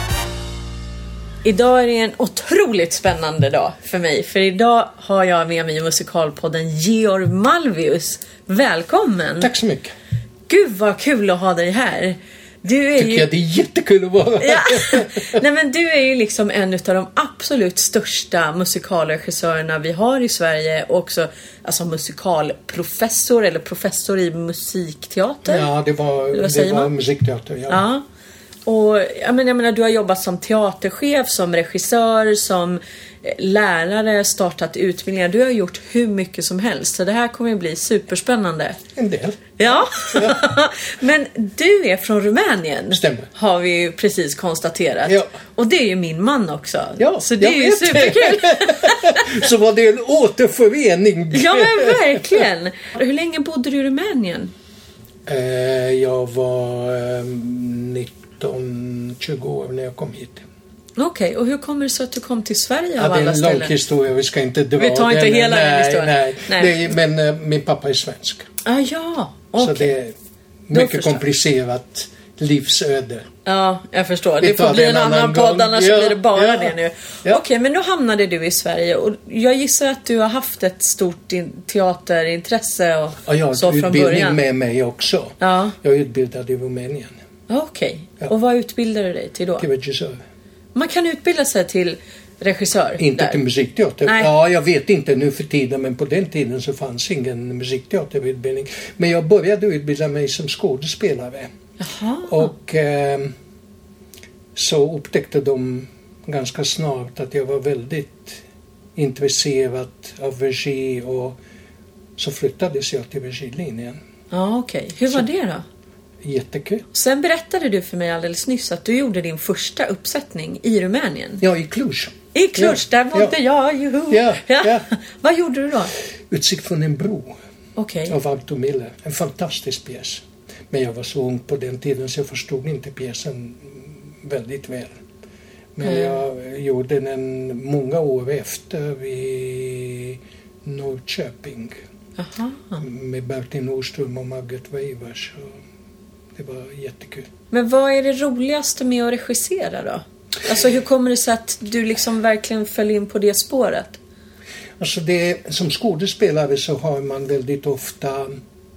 Idag är det en otroligt spännande dag för mig. För idag har jag med mig i Musikalpodden Georg Malvius. Välkommen! Tack så mycket. Gud vad kul att ha dig här. Du är Tycker ju... jag det är jättekul att vara här. Ja. Nej men du är ju liksom en av de absolut största musikalregissörerna vi har i Sverige och också alltså musikalprofessor eller professor i musikteater. Ja, det var, vad det var musikteater. Ja. Ja. Och jag menar, jag menar, du har jobbat som teaterchef, som regissör, som lärare, startat utbildningar. Du har gjort hur mycket som helst. Så det här kommer att bli superspännande. En del. Ja, men du är från Rumänien. Stämmer. Har vi ju precis konstaterat. Ja. Och det är ju min man också. Ja, så det jag är ju superkul. Så var det en återförening. ja men verkligen. Hur länge bodde du i Rumänien? Eh, Jag var eh, 19-20 år när jag kom hit. Okej, och hur kommer det sig att du kom till Sverige Ja, av det är alla en lång ställen? historia, vi ska inte dra Vi tar inte den. hela den nej, historien. Nej, Nej. Är, men eh, min pappa är svensk. Ah, ja, Så okej. det är mycket jag. komplicerat livsöde. Ja, jag förstår. Vi Det får bli en annan annan podd annars Ja, blir det bara ja. det nu. Ja. Okej, men nu hamnade du i Sverige och jag gissar att du har haft ett stort in- teaterintresse och Ja, jag har så från början. med mig också. Ja, Jag är utbildad i Rumänien okej. Och vad utbildade du dig till då? till regissör. Man kan utbilda sig till regissör Inte där. till musikteater. Nej. Ja, jag vet inte nu för tiden men på den tiden så fanns ingen musikteaterutbildning. Men jag började utbilda mig som skådespelare. Jaha. Och eh, så upptäckte de ganska snart att jag var väldigt intresserad av regi och så flyttades jag till regilinjen. Ja, okej. Hur var det då? Jättekul. Sen berättade du för mig alldeles nyss att du gjorde din första uppsättning i Rumänien. Ja, i Cluj. I Cluj, Ja, där bodde ja. jag, juhu! Ja, ja. Vad gjorde du då? Utsikt från en bro. Okej. av Arthur Miller. En fantastisk pjäs. Men jag var så ung på den tiden så jag förstod inte pjäsen väldigt väl. Men Mm. jag gjorde den många år efter i Norrköping Jaha. med Bertil Nordström och Margaret Weivers. Och Det var jättekul. Men vad är det roligaste med att regissera då? Alltså hur kommer det sig att du liksom verkligen föll in på det spåret? Alltså det, som skådespelare så har man väldigt ofta